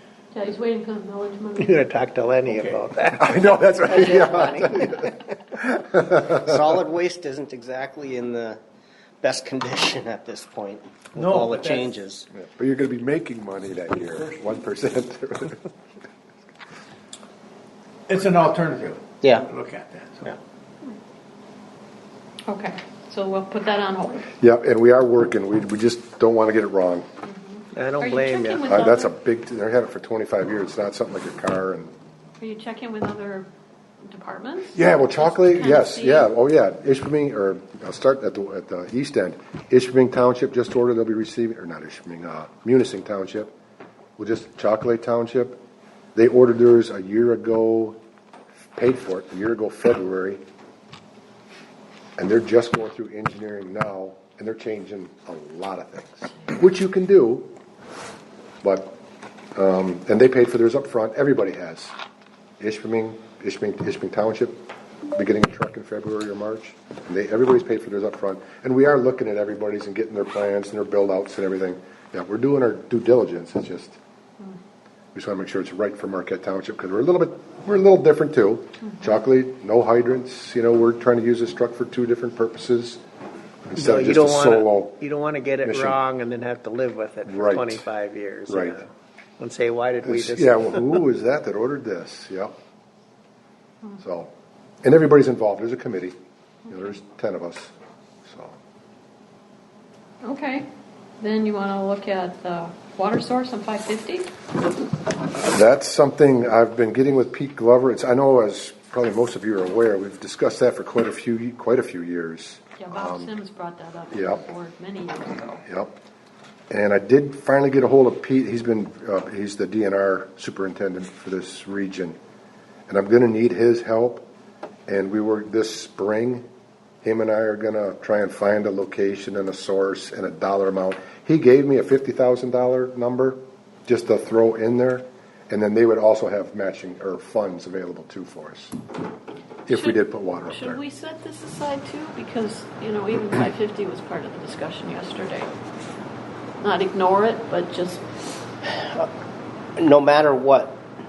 Yeah, he's waiting for the millage You're money. gonna talk to Lenny Okay. about that. I know, that's right, Budget yeah. money. Solid waste isn't exactly in the best condition at this point with No, all the but that's- changes. But you're gonna be making money that year, one percent. It's an alternative. Yeah. Look at that. Yeah. so. Okay, so we'll put that on hold. Yeah, and we are working, we, we just don't wanna get it wrong. I Are don't you blame checking you. with Uh, That's a other- big, they had it for twenty-five years, it's not something like your car and, Are you checking with other departments? yeah, well, Just chocolate, to kinda yes, see. yeah, oh, yeah, Ishpeming, or, I'll start at the, at the east end. Ishpeming Township just ordered, they'll be receiving, or not Ishpeming, uh, Munising Township, well, just Chocolate Township. They ordered theirs a year ago, paid for it, a year ago February. And they're just going through engineering now, and they're changing a lot of things, which you can do. But, um, and they paid for theirs up front. everybody has. Ishpeming, Ishpeming, Ishpeming Township, beginning of truck in February or March, and they, everybody's paid for theirs up front. And we are looking at everybody's and getting their plans and their build-outs and everything. Yeah, we're doing our due diligence, it's just, we just wanna make sure it's right for Marquette Township, because we're a little bit, we're a little different too. Chocolate, no hydrants, you know, we're trying to use this truck for two different purposes, So instead of you just a don't solo. wanna, you don't wanna get it mission. wrong and then have to live with it for Right. twenty-five years. you Right. know, And say, why did we It's- just? Yeah, well, who is that that ordered this? Yep. So, and everybody's involved. There's a committee. You know, there's ten of us. So, Okay, then you wanna look at the water source on five fifty? that's something I've been getting with Pete Glover. It's, I know as probably most of you are aware, we've discussed that for quite a few, quite a few years. Yeah, Bob Sims brought that up Um, yeah. before many years ago. Yep. And I did finally get a hold of Pete. He's been, uh, he's the DNR superintendent for this region. And I'm gonna need his help. And we were, this spring, him and I are gonna try and find a location and a source and a dollar amount. He gave me a fifty thousand dollar number just to throw in there. And then they would also have matching, or funds available too for us. If we Should- did put water up Should there. we set this aside too? Because, you know, even five fifty was part of the discussion yesterday. Not ignore it, but just, No matter what,